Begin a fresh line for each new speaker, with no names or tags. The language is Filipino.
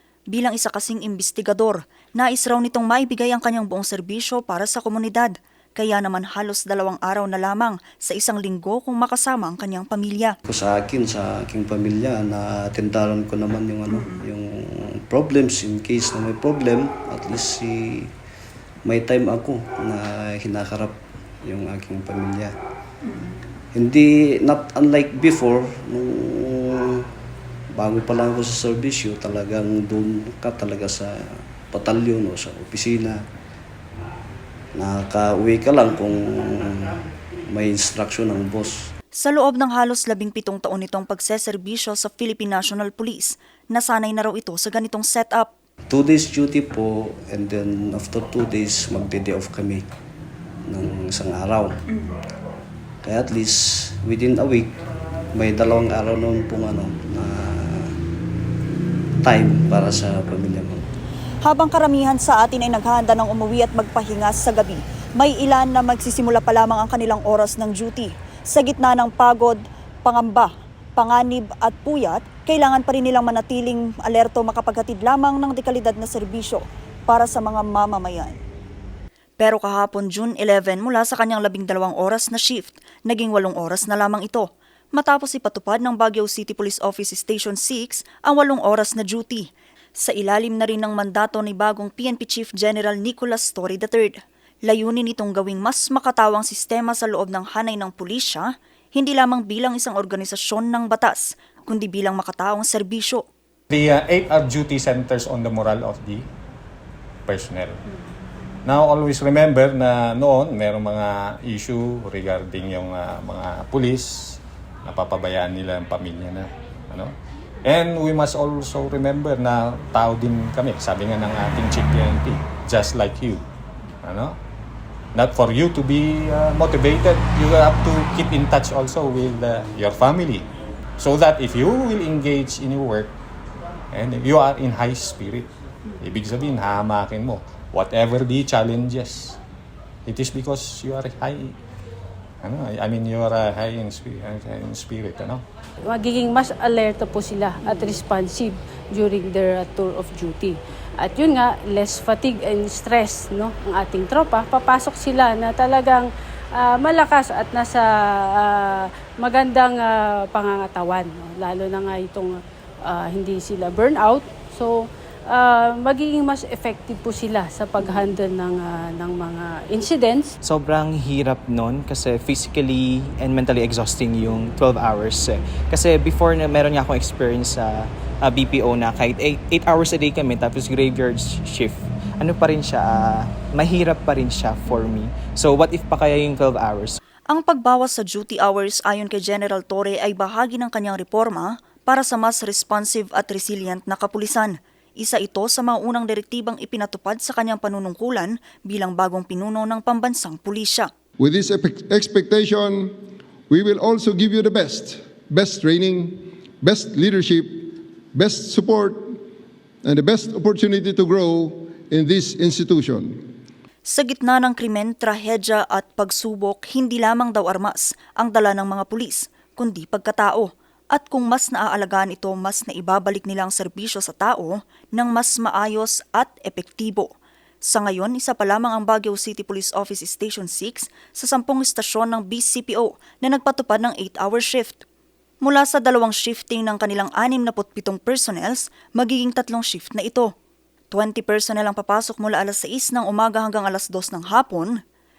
Bilang isa kasing imbestigador, nais raw nitong maibigay ang kanyang buong serbisyo para sa komunidad. Kaya naman halos dalawang araw na lamang sa isang linggo kung makasama ang kanyang pamilya.
sa akin, sa aking pamilya, na tindaran ko naman yung ano, yung problems in case na may problem, at least si may time ako na hinaharap yung aking pamilya. Hindi, not unlike before, nung bago pa lang ako sa serbisyo, talagang doon ka talaga sa batalyon o sa opisina. Nakaka-uwi ka lang kung may instruction ng boss.
Sa loob ng halos labing pitong taon nitong pagseserbisyo sa Philippine National Police, nasanay na raw ito sa ganitong setup.
Two days duty po and then after two days magde-day off kami ng isang araw. Kaya at least within a week may dalawang araw noon pong ano na time para sa pamilya mo.
Habang karamihan sa atin ay naghahanda ng umuwi at magpahinga sa gabi, may ilan na magsisimula pa lamang ang kanilang oras ng duty. Sa gitna ng pagod, pangamba, panganib at puyat, kailangan pa rin nilang manatiling alerto makapaghatid lamang ng dekalidad na serbisyo para sa mga mamamayan. Pero kahapon June 11 mula sa kanyang labing dalawang oras na shift, naging walong oras na lamang ito. Matapos ipatupad ng Baguio City Police Office Station 6 ang walong oras na duty. Sa ilalim na rin ng mandato ni bagong PNP Chief General Nicolas Story III. Layunin itong gawing mas makatawang sistema sa loob ng hanay ng pulisya, hindi lamang bilang isang organisasyon ng batas, kundi bilang makataong serbisyo.
The uh, 8 duty centers on the morale of the personnel. Now, always remember na noon, merong mga issue regarding yung uh, mga police, napapabayaan nila ang pamilya na. Ano? And we must also remember na tao din kami. Sabi nga ng ating chief just like you. Ano? Not for you to be uh, motivated, you have to keep in touch also with uh, your family. So that if you will engage in your work, and you are in high spirit. Ibig sabihin, hahamakin mo. Whatever the challenges, it is because you are high, ano, I mean, you are uh, high in, spirit, in spirit, ano?
magiging mas alerto po sila at responsive during their uh, tour of duty. At yun nga, less fatigue and stress no, ang ating tropa. Papasok sila na talagang ah, malakas at nasa ah, magandang ah, pangangatawan. no. Lalo na nga itong ah, hindi sila burnout. So, ah, magiging mas effective po sila sa pag-handle ng, ah, ng mga incidents
sobrang hirap nun kasi physically and mentally exhausting yung 12 hours. eh. Kasi before na meron nga akong experience sa ah, BPO na kahit 8, 8 hours a day kami tapos graveyard shift, ano pa rin siya, ah, mahirap pa rin siya for me. So what if pa kaya yung 12 hours?
Ang pagbawas sa duty hours ayon kay General Torre ay bahagi ng kanyang reforma para sa mas responsive at resilient na kapulisan. Isa ito sa mga unang direktibang ipinatupad sa kanyang panunungkulan bilang bagong pinuno ng pambansang pulisya.
With this expectation, we will also give you the best best training, best leadership, best support, and the best opportunity to grow in this institution.
Sa gitna ng krimen, trahedya at pagsubok, hindi lamang daw armas ang dala ng mga pulis, kundi pagkatao. At kung mas naaalagaan ito, mas naibabalik nila ang serbisyo sa tao ng mas maayos at epektibo. Sa ngayon, isa pa lamang ang Baguio City Police Office Station 6 sa sampung istasyon ng BCPO na nagpatupad ng 8-hour shift. Mula sa dalawang shifting ng kanilang 67 personnels, magiging tatlong shift na ito. 20 personnel ang papasok mula alas 6 ng umaga hanggang alas 2 ng hapon,